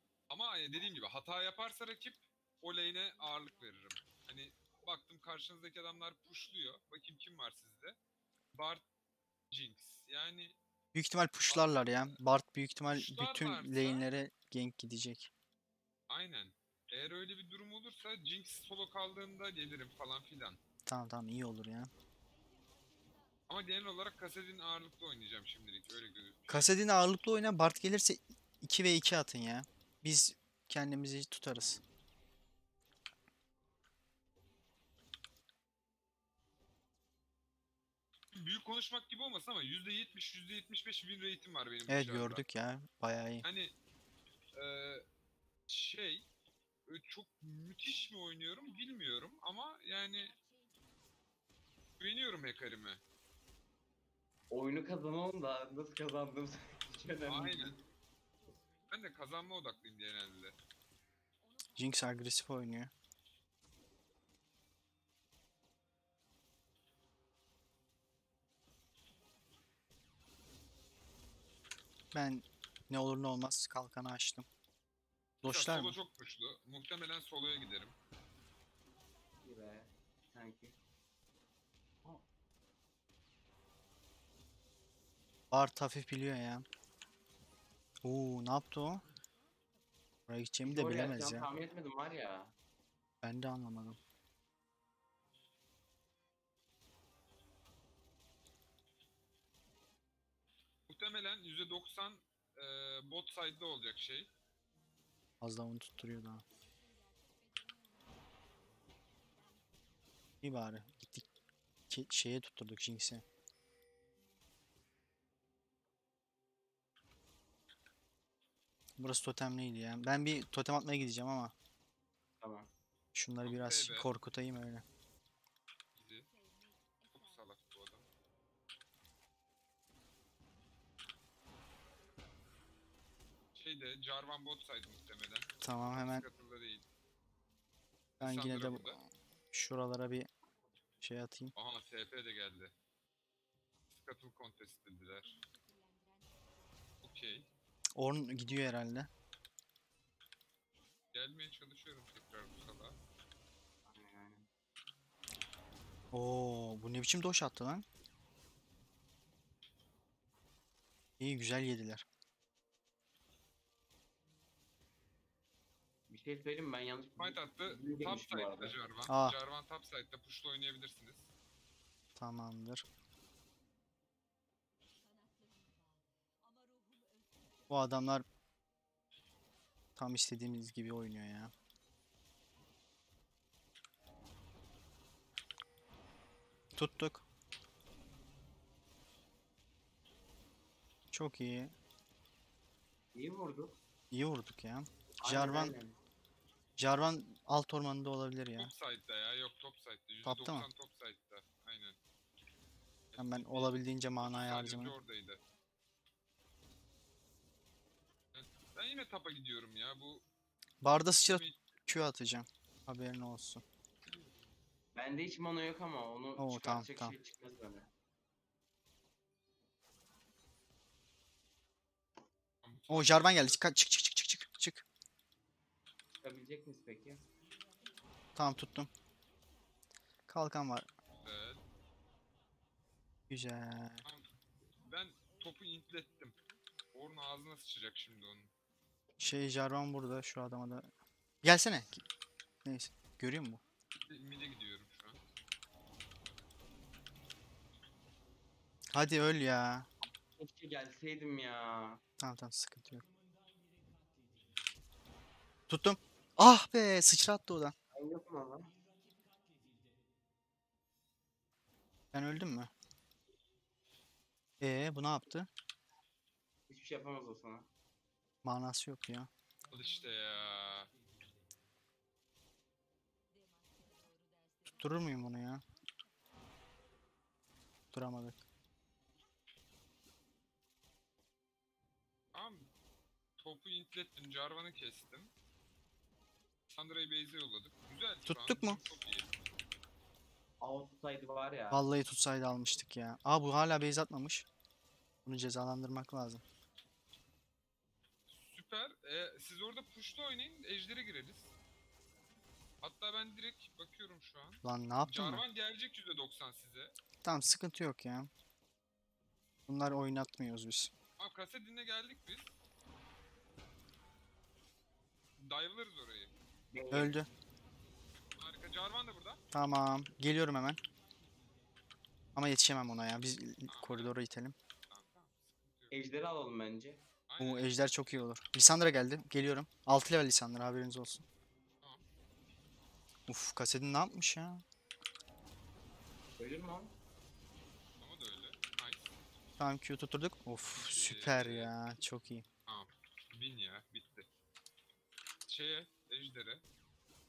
Ama hani dediğim gibi hata yaparsa rakip o lane'e ağırlık veririm. Hani baktım karşınızdaki adamlar pushluyor. Bakayım kim var sizde. Bart, Jinx. Yani Büyük ihtimal pushlarlar ya. Bart büyük ihtimal bütün Pushlarlarsa- lane'lere gank gidecek. aynen. Eğer öyle bir durum olursa Jinx solo kaldığında gelirim falan filan. Tamam tamam iyi olur ya. Ama genel olarak Kassadin ağırlıklı oynayacağım şimdilik. Öyle gözüküyor. Kasedin ağırlıklı oyna. Bart gelirse 2 ve 2 atın ya. Biz kendimizi tutarız. Büyük konuşmak gibi olmasın ama %70, %75 win rate'im var benim Evet gördük ya. Bayağı iyi. Hani eee, şey ö- çok müthiş mi oynuyorum bilmiyorum ama yani güveniyorum hacker'ime. Oyunu kazanalım da nasıl kazandığım hiç önemli. Aynen. Ben de kazanma odaklıyım genelde. Jinx agresif oynuyor. Ben ne olur ne olmaz kalkanı açtım. Doşlar solo mı? çok güçlü. Muhtemelen soloya giderim. İyi be. Sanki. Bart hafif biliyor ya. Oo ne yaptı o? Buraya gideceğimi de Oraya bilemez ya. Tahmin etmedim var ya. Ben de anlamadım. Muhtemelen %90 eee bot side'da olacak şey. Az da onu tutturuyor daha. İyi bari. Gittik ki- şeye tutturduk Jinx'e. Burası totemliydi ya. Ben bir totem atmaya gideceğim ama Tamam. şunları Çok biraz be. korkutayım öyle. Bizi. Çok salak bu adam. Şeyde Jarvan bot muhtemelen. Tamam hemen değil. ben yine de bu- burada. şuralara bir şey atayım. Aha FP de geldi. Scuttle contest dediler. Okey. Orn gidiyor herhalde. Gelmeye çalışıyorum tekrar bu aynen. Oo bu ne biçim doş attı lan? İyi güzel yediler. Şey söyleyeyim mi? ben yanlış Fight attı. Büyük Top yemiş bu side'da arada. Jarvan. Aa. Jarvan top side'da push'la oynayabilirsiniz. Tamamdır. Bu adamlar tam istediğimiz gibi oynuyor ya. Tuttuk. Çok iyi. İyi vurduk. İyi vurduk ya. Aynen, Jarvan, aynen. Jarvan alt ormanında olabilir ya. Top side'da ya. Yok top side'da. Topta mı? %90 top side'da. Aynen. Hemen olabildiğince manayı Sadece harcamaya. oradaydı. Ben, ben yine tapa gidiyorum ya. Bu Barda sıçra Q atacağım. Haberin olsun. Bende hiç mana yok ama onu Oo, tamam, çıkartacak tamam. şey çıkmaz bana. O Jarvan geldi. Çık çık çık. Çık. Çıkabilecek miyiz peki? Tamam tuttum. Kalkan var. Güzel. Güzel. Ben topu intlettim. Orun ağzına sıçacak şimdi onun. Şey Jarvan burada şu adama da. Gelsene. Neyse. Görüyor musun? Mid'e gidiyorum şu an. Hadi öl ya. Keşke gelseydim ya. Tamam tamam sıkıntı yok. Tuttum. Ah be sıçrattı o da. Ben yokum ama. Ben öldüm mü? Ee bu ne yaptı? Hiçbir şey yapamaz o sana. Manası yok ya. Al işte ya. Tutturur muyum bunu ya? Tutturamadık. Tamam. Topu intlettim. Jarvan'ı kestim. Sandra'yı base'e yolladık. Güzel. Tuttuk mu? Çok iyi. Outside var ya. Vallahi tutsaydı almıştık ya. Aa bu hala base atmamış. Bunu cezalandırmak lazım. Süper. E, siz orada push'ta oynayın. Ejder'e gireriz. Hatta ben direkt bakıyorum şu an. Lan ne yaptın mı? Jarvan gelecek %90 size. Tamam sıkıntı yok ya. Bunlar oynatmıyoruz biz. Abi Kasedin'e geldik biz. Dive'larız orayı. Öldü. Harika. Jarvan da burada. Tamam. Geliyorum hemen. Ama yetişemem ona ya. Biz koridora itelim. Ejderi alalım bence. Bu ejder çok iyi olur. Lisandra geldi. Geliyorum. 6 level Lisandra haberiniz olsun. Tamam. Uf Kasedin ne yapmış ya? Ölür mü o? Ama da öyle. Nice. Tamam Q tuturduk. Of süper ya. Çok iyi. Tamam. Bin ya. Bitti. Şeye. Ejder'e.